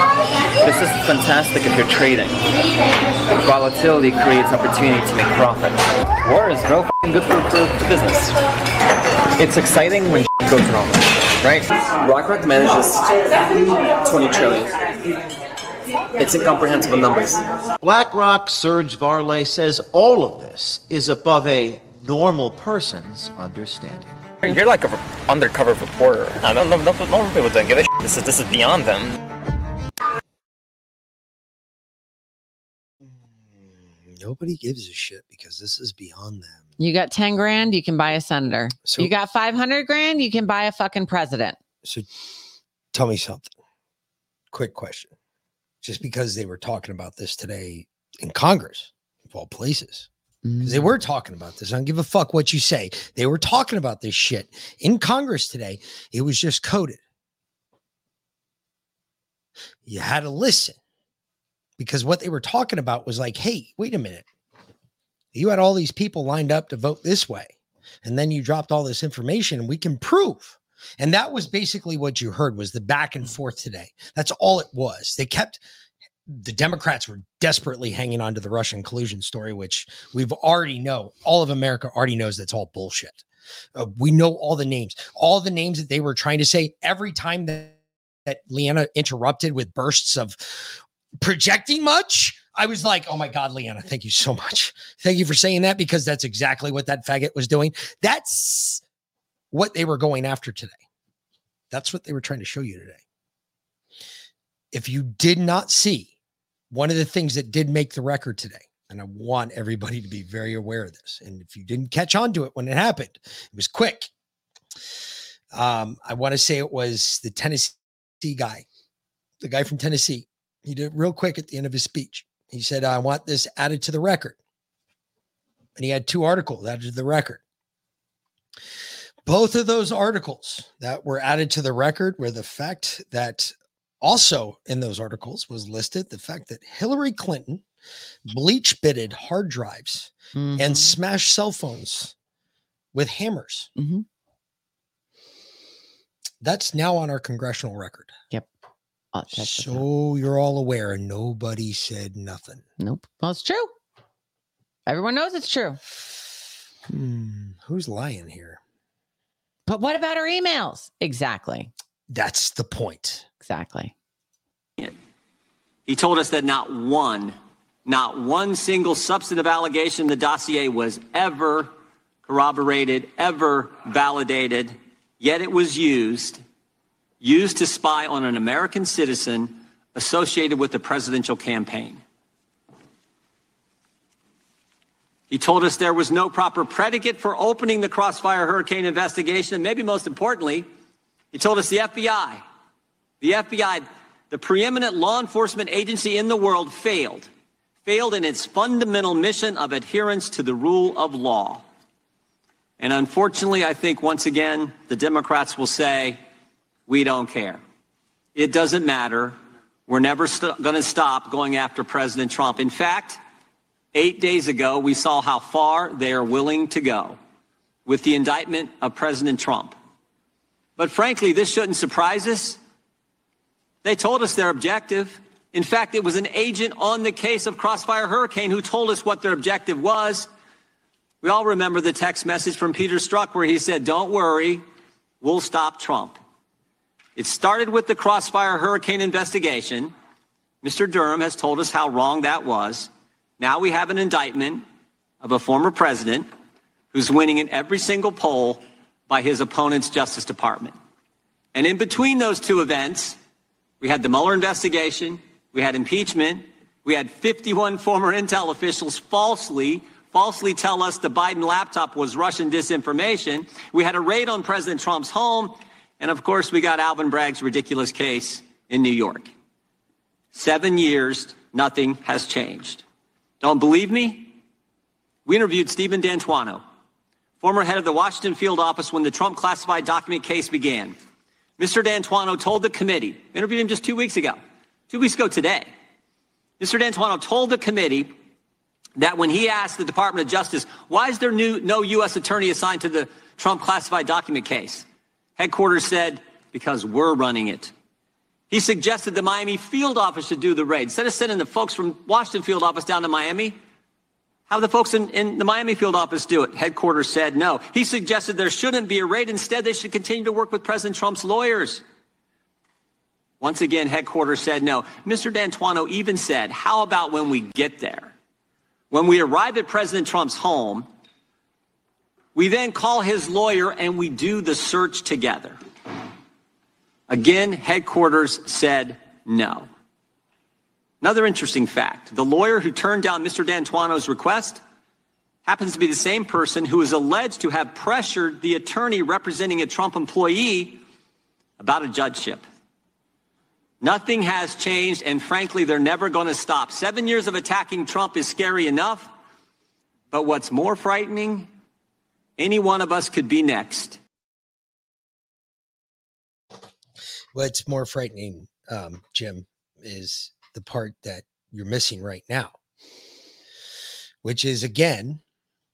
This is fantastic if you're trading. Volatility creates opportunity to make profit. War is real f***ing good for, for for business. It's exciting when goes wrong, right? BlackRock manages 20 trillion. It's incomprehensible numbers. BlackRock Serge Varlay says all of this is above a normal person's understanding. You're like an undercover reporter. I don't know. No, normal people don't give a shit. This is this is beyond them. Nobody gives a shit because this is beyond them. You got 10 grand, you can buy a senator. So- you got 500 grand, you can buy a fucking president. So tell me something. Quick question. Just because they were talking about this today in Congress, of all places, because they mm. were talking about this. I don't give a fuck what you say. They were talking about this shit in Congress today. It was just coded. You had to listen because what they were talking about was like, hey, wait a minute. You had all these people lined up to vote this way, and then you dropped all this information, and we can prove. And that was basically what you heard was the back and forth today. That's all it was. They kept the Democrats were desperately hanging on to the Russian collusion story, which we've already know. All of America already knows that's all bullshit. Uh, we know all the names, all the names that they were trying to say every time that that Lyanna interrupted with bursts of projecting much. I was like, oh my God, Lyanna, thank you so much. Thank you for saying that because that's exactly what that faggot was doing. That's what they were going after today. That's what they were trying to show you today. If you did not see one of the things that did make the record today, and I want everybody to be very aware of this. And if you didn't catch on to it when it happened, it was quick. Um, I want to say it was the Tennessee guy, the guy from Tennessee. He did it real quick at the end of his speech. He said, I want this added to the record. And he had two articles added to the record. Both of those articles that were added to the record were the fact that also in those articles was listed the fact that Hillary Clinton bleach bitted hard drives and mm-hmm. smashed cell phones with hammers. Mm-hmm. That's now on our congressional record. Yep. Uh, so you're all aware, and nobody said nothing. Nope. Well, it's true. Everyone knows it's true. Hmm, who's lying here? But what about our emails? Exactly. That's the point. Exactly. He told us that not one, not one single substantive allegation in the dossier was ever corroborated, ever validated, yet it was used, used to spy on an American citizen associated with the presidential campaign. He told us there was no proper predicate for opening the Crossfire Hurricane investigation. And maybe most importantly, he told us the FBI, the FBI, the preeminent law enforcement agency in the world, failed, failed in its fundamental mission of adherence to the rule of law. And unfortunately, I think once again, the Democrats will say, we don't care. It doesn't matter. We're never st- going to stop going after President Trump. In fact, Eight days ago, we saw how far they are willing to go with the indictment of President Trump. But frankly, this shouldn't surprise us. They told us their objective. In fact, it was an agent on the case of Crossfire Hurricane who told us what their objective was. We all remember the text message from Peter Strzok where he said, Don't worry, we'll stop Trump. It started with the Crossfire Hurricane investigation. Mr. Durham has told us how wrong that was. Now we have an indictment of a former president who's winning in every single poll by his opponent's Justice Department. And in between those two events, we had the Mueller investigation, we had impeachment, we had 51 former intel officials falsely falsely tell us the Biden laptop was Russian disinformation. We had a raid on President Trump's home, and of course, we got Alvin Bragg's ridiculous case in New York. 7 years, nothing has changed. Don't believe me? We interviewed Stephen D'Antuono, former head of the Washington field office when the Trump classified document case began. Mr. D'Antuono told the committee, interviewed him just two weeks ago, two weeks ago today. Mr. D'Antuono told the committee that when he asked the Department of Justice, why is there new, no U.S. attorney assigned to the Trump classified document case? Headquarters said, because we're running it. He suggested the Miami field office should do the raid. Instead of sending the folks from Washington field office down to Miami, have the folks in, in the Miami field office do it. Headquarters said no. He suggested there shouldn't be a raid. Instead, they should continue to work with President Trump's lawyers. Once again, headquarters said no. Mr. D'Antuono even said, how about when we get there? When we arrive at President Trump's home, we then call his lawyer and we do the search together. Again, headquarters said no. Another interesting fact the lawyer who turned down Mr. D'Antuono's request happens to be the same person who is alleged to have pressured the attorney representing a Trump employee about a judgeship. Nothing has changed, and frankly, they're never going to stop. Seven years of attacking Trump is scary enough, but what's more frightening, any one of us could be next. What's more frightening, um, Jim, is the part that you're missing right now, which is again,